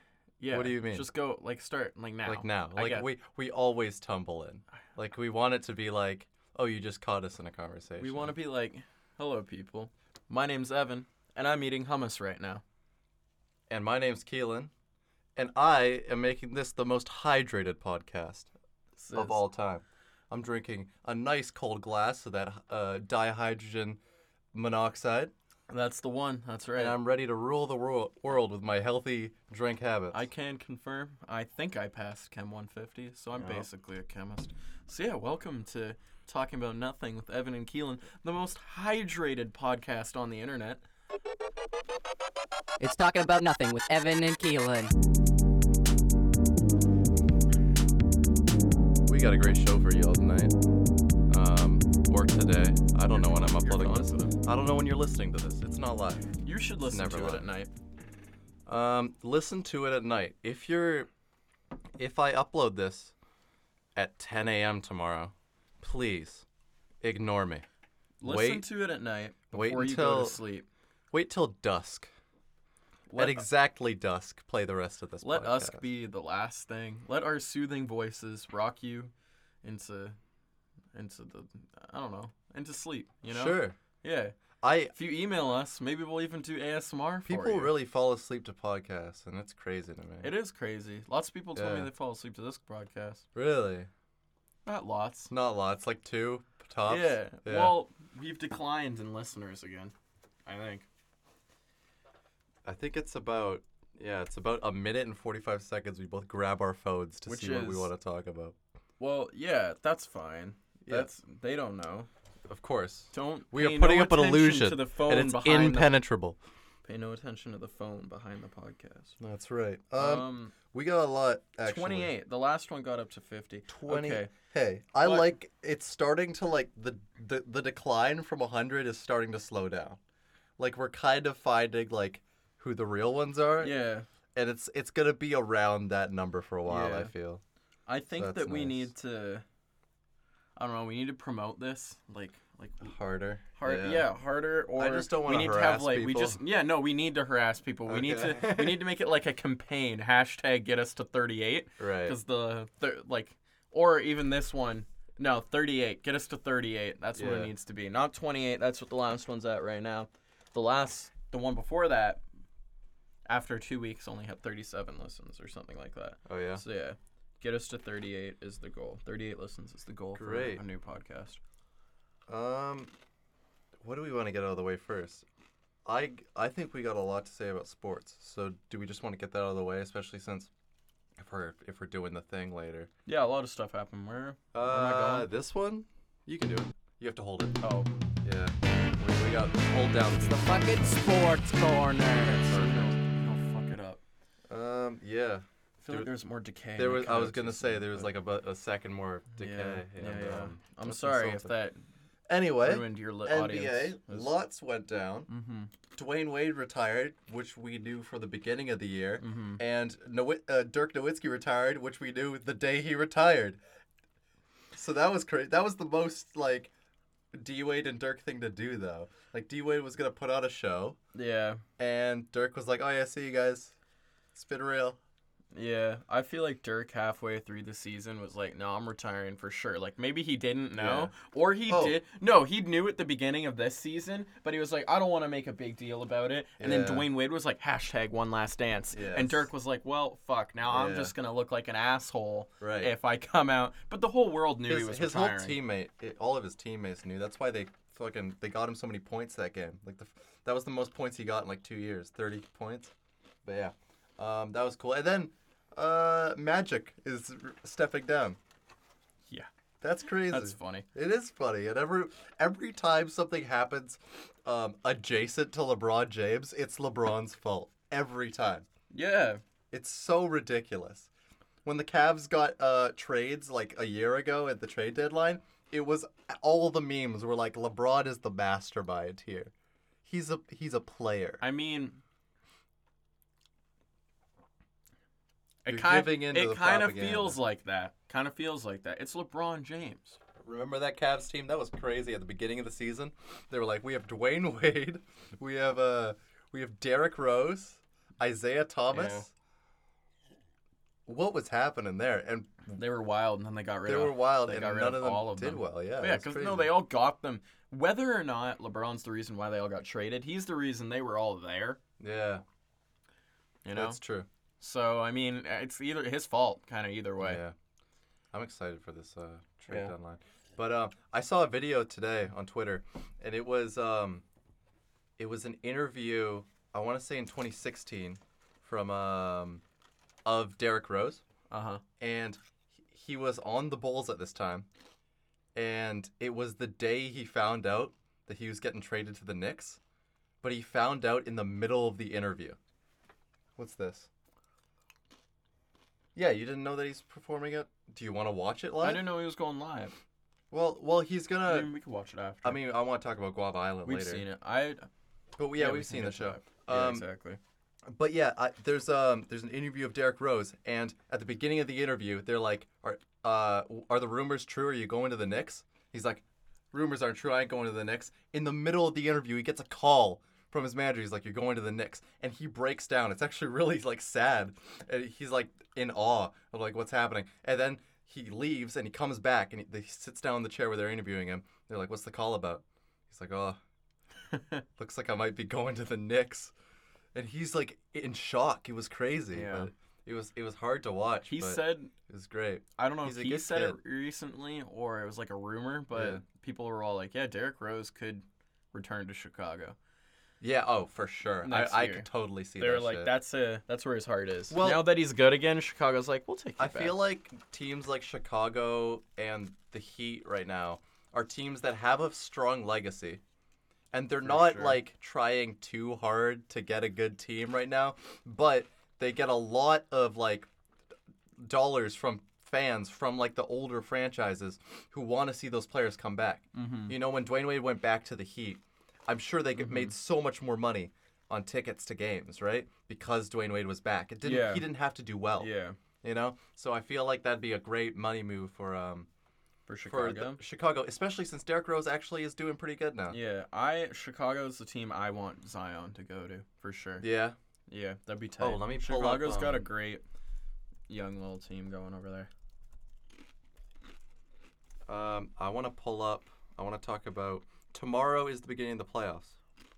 yeah. do you mean? Just go like start like now. Like now, I like guess. we we always tumble in. Like we want it to be like, oh, you just caught us in a conversation. We want to be like, hello, people. My name's Evan, and I'm eating hummus right now. And my name's Keelan, and I am making this the most hydrated podcast This of is- all time. I'm drinking a nice cold glass of that uh, dihydrogen monoxide, That's the one. That's right. and I'm ready to rule the wor- world with my healthy drink habits. I can confirm. I think I passed Chem 150, so I'm Yeah. basically a chemist. So yeah, welcome to Talking About Nothing with Evan and Keelan, the most hydrated podcast on the internet. It's talking about nothing with Evan and Keelan. We got a great show for y'all tonight. Um, work today. I don't know when I'm You're uploading this. confident. I don't know when you're listening to this. It's not live. You should listen never to it live. at night. Um, listen to it at night. If you're, if I upload this at 10 a.m. tomorrow, please ignore me. Listen Wait- to it at night wait before you go until- to sleep. Wait till dusk. Let, at exactly dusk, play the rest of this. let us podcast. be the last thing. Let our soothing voices rock you into into the I don't know, into sleep, you know? Sure. Yeah. I If you email us, maybe we'll even do ASMR for people you. really fall asleep to podcasts, and it's crazy to me. It is crazy. Lots of people told Yeah. me they fall asleep to this broadcast. really Not lots. not lots, like two tops. Yeah. Well, we've declined in listeners again. I think. I think it's about yeah, it's about a minute and forty five seconds. We both grab our phones to Which see what we is- want to talk about. Well, yeah, that's fine. Yeah. That's they don't know. Of course, Don't we pay are putting no up an attention illusion, to the phone and it's behind the- impenetrable. pay no attention to the phone behind the podcast. That's right. Um, Um, we got a lot. Actually. twenty eight. The last one got up to fifty. 20 Okay. hey i But- like it's starting to like the, the the decline from 100 is starting to slow down like we're kind of finding like who the real ones are Yeah. and it's it's gonna be around that number for a while i Yeah. feel I think That's that we nice. need to. I don't know. We need to promote this. Like, like harder Hard, yeah. harder. Or just don't wanna we need to harass have like we people. just yeah, no, we need to harass people. We need to Okay. we need to make it like a campaign hashtag get us to thirty eight right because the thir- like or even this one no thirty eight get us to thirty eight. That's what Yeah. it needs to be. Not twenty eight. That's what the last one's at right now. The last the one before that, after two weeks, only had thirty seven listens or something like that. oh yeah So yeah. Get us to 38 is the goal. 38 listens is the goal Great. for a new podcast. um what do we want to get out of the way first i i think we got a lot to say about sports so do we just want to get that out of the way especially since if we're if we're doing the thing later Yeah, a lot of stuff happened. Where, where am I going? Uh, this one? You can do it. You have to hold it. Oh, Yeah. We, we got hold down. It's the fucking sports corner. I'll fuck it up. Um, yeah. I feel There- like there's more decay. There in the was. I was codes gonna or say something, there was but- like about a second more decay. Yeah, yeah, and, yeah. Um, I'm that's sorry if insulting. that Anyway, ruined your li- NBA audience. It was- lots went down. Mhm. Dwayne Wade retired, which we knew for the beginning of the year, Mhm. and Nowi- uh, Dirk Nowitzki retired, which we knew the day he retired. So that was crazy. That was the most like D Wade and Dirk thing to do, though. Like D Wade was gonna put on a show, Yeah, and Dirk was like, "Oh yeah, see you guys, spin real." yeah. I feel like Dirk halfway through the season was like, "No, I'm retiring for sure." Like maybe he didn't know, or he Oh. did. No, he knew at the beginning of this season, but he was like, "I don't want to make a big deal about it." And Yeah. then Dwayne Wade was like, "Hashtag One Last Dance," Yes. and Dirk was like, "Well, fuck. Now I'm Yeah. just gonna look like an asshole Right. if I come out." But the whole world knew he His, was his whole retiring. teammate, it- all of his teammates knew. That's why they fucking they got him so many points that game. Like the, f- that was the most points he got in like two years, thirty points. But yeah, um, that was cool. And then uh, Magic is r- stepping down. Yeah. That's crazy. That's funny. It is funny, and every every time something happens um, adjacent to LeBron James, it's LeBron's fault every time. Yeah. It's so ridiculous. When the Cavs got uh, trades like a year ago at the trade deadline, it was all the memes were like LeBron is the mastermind here. He's a he's a player. I mean, You're it kind giving in to the it kind of propaganda. feels like that. Kind of feels like that. It's LeBron James. Remember that Cavs team? That was crazy at the beginning of the season. They were like, we have Dwayne Wade, we have uh, we have Derrick Rose, Isaiah Thomas, what was happening there? And They were wild, and then they got rid Hmm. they of. were wild, they and got none rid of them all of did them. well. Yeah, But yeah, it's because no, they crazy. all got them. Whether or not LeBron's the reason why they all got traded, he's the reason they were all there. Yeah, You know, that's true. so I mean, it's either his fault, kind of either way. Yeah, I'm excited for this uh, trade Yeah. deadline. But um, I saw a video today on Twitter, and it was um, it was an interview. I want to say in 2016, from um, of Derrick Rose, Uh huh. and he- he was on the Bulls at this time, and it was the day he found out that he was getting traded to the Knicks, but he found out in the middle of the interview. What's this? Yeah, you didn't know that he's performing it. Do you want to watch it live? I didn't know he was going live. Well, well, he's I gonna. mean, we could watch it after. Uh, I mean, I want to talk about Guava Island we've later. seen it. I But yeah, we we've can seen the get to show. that. Yeah, um, exactly. But yeah, I, there's um there's an interview of Derek Rose, and at the beginning of the interview, they're like, "Are uh are the rumors true? Are you going to the Knicks?" He's like, "Rumors aren't true. I ain't going to the Knicks." In the middle of the interview, he gets a call from his manager. He's like, "You're going to the Knicks," and he breaks down. It's actually really like sad, and he's like in awe of like what's happening. And then he leaves, and he comes back, and he, he sits down in the chair where they're interviewing him. They're like, "What's the call about?" He's like, "Oh, looks like I might be going to the Knicks." and he's like in shock. It was crazy. Yeah. but it was it was hard to watch. He but said it was great. I don't know He's if a he good said it recently or it was like a rumor, but Yeah. people were all like, "Yeah, Derrick Rose could return to Chicago." Yeah. Oh, for sure. I, Next I year. could totally see. They were that like, shit. "That's a that's where his heart is." Well- now that he's good again, Chicago's like, "We'll take you I feel like teams like Chicago and the Heat right now are teams that have a strong legacy. And they're not sure. like trying too hard to get a good team right now, but they get a lot of like dollars from fans from like the older franchises who want to see those players come back. Mm-hmm. You know, when Dwayne Wade went back to the Heat, I'm sure they could made Mm-hmm. so much more money on tickets to games, right? Because Dwayne Wade was back. It didn't Yeah. he didn't have to do well yeah, you know so i feel like that'd be a great money move for um for Chicago." for the, chicago especially since Derrick rose actually is doing pretty good now yeah, I Chicago's the team I want Zion to go to for sure. Yeah, yeah that'd be tight. Oh, let me pull up, Chicago's got a um, great young little team going over there. um i want to pull up i want to talk about tomorrow is the beginning of the playoffs